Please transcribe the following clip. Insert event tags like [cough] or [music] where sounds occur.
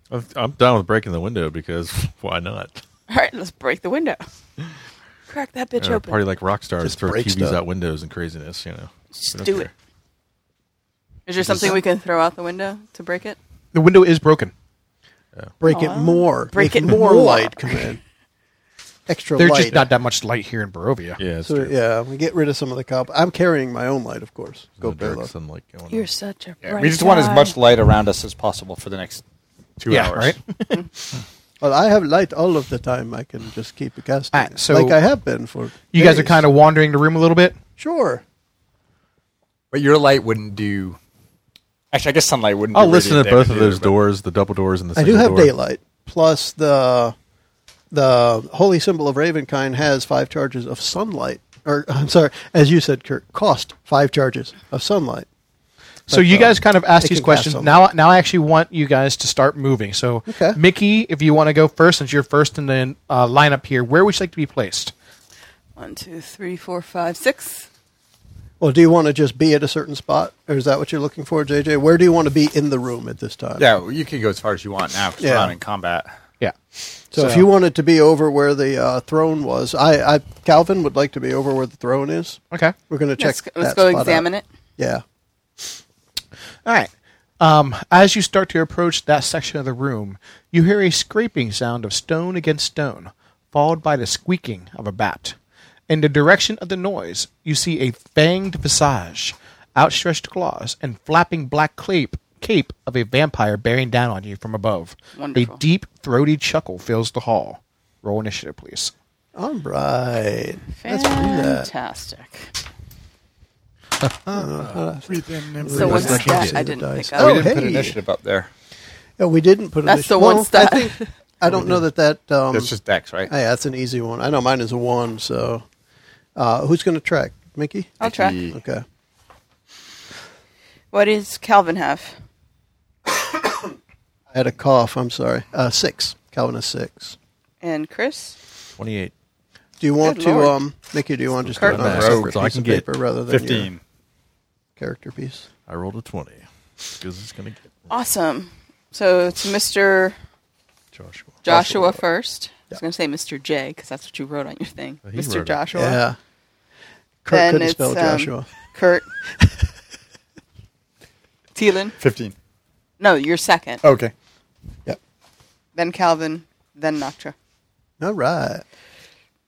I'm- I'm down with breaking the window because [laughs] why not? All right, let's break the window. crack that bitch uh, open. party like rock stars, Just throw break TVs stuff. out windows and craziness. You know, We Just don't do care. it. Is there something we can throw out the window to break it? The window is broken. Break it Aw. more. Break Make it more. light. Come [laughs] in. Extra There's light. just not that much light here in Barovia. Yeah, it's So, true. yeah, we get rid of some of the cop. I'm carrying my own light, of course. Go No dark Bela. sunlight going on. You're such a Yeah, we just want as much light around us as possible for the next two Yeah, hours. right? Well, I have light all of the time. I can just keep it casting, Alright, Ah, so- like I have been for. You guys are kind of wandering the room a little bit. sure. But your light wouldn't do. Actually, I guess sunlight wouldn't. I'll do listen radiant at both of damage those either, but- doors, the double doors and the. I do single have door. daylight plus the the holy symbol of Ravenkind has five charges of sunlight. Or [laughs] I'm sorry, as you said, Kurt, cost five charges of sunlight. So you um, guys kind of asked it these can cast questions. some. Now, now I actually want you guys to start moving. So, Okay. Mickey, if you want to go first, since you're first in the uh, lineup here, where would you like to be placed? One, two, three, four, five, six. Well, do you want to just be at a certain spot, or is that what you're looking for, JJ? Where do you want to be in the room at this time? Yeah, well, you can go as far as you want now. 'cause We're Yeah. not in combat. Yeah. So, if you wanted to be over where the uh, throne was, I, I Calvin would like to be over where the throne is. Okay. We're going to check. Let's, let's that go spot examine out. it. Yeah. All right. Um, as you start to approach that section of the room, you hear a scraping sound of stone against stone, followed by the squeaking of a bat. In the direction of the noise, you see a fanged visage, outstretched claws, and flapping black cape, cape of a vampire bearing down on you from above. Wonderful. A deep, throaty chuckle fills the hall. Roll initiative, please. All right. Let's do that. Fantastic. Really So what's nice. that? See the I didn't dice. pick Oh, we up. didn't put hey. initiative up there. Yeah, we didn't put. That's initi- the well, one stat. I, think, [laughs] I don't know that that. Um, That's just Dex, right? oh, yeah, that's an easy one. I know mine is a one. So, uh, who's going to track, Mickey? I'll try. Mickey. Okay. What does Calvin have? I had a cough. I'm sorry. Uh, six. Calvin is six. And Chris? Twenty-eight. Do you want Good to, lord. um, Mickey? Do you want to just do Kurt it on a Rogue. separate So I piece can of get paper rather than your Fifteen. character piece? I rolled a twenty because it's gonna get Awesome. So it's Mr. Joshua. Joshua first. I Yeah. was going to say Mr. J because that's what you wrote on your thing. He wrote Mr. it. Joshua. Yeah. Kurt Then couldn't it's, spell um, Joshua. [laughs] Kurt. Teelan. Fifteen. No, you're second. Okay. Yep. Then Calvin. Then Noctra. All right.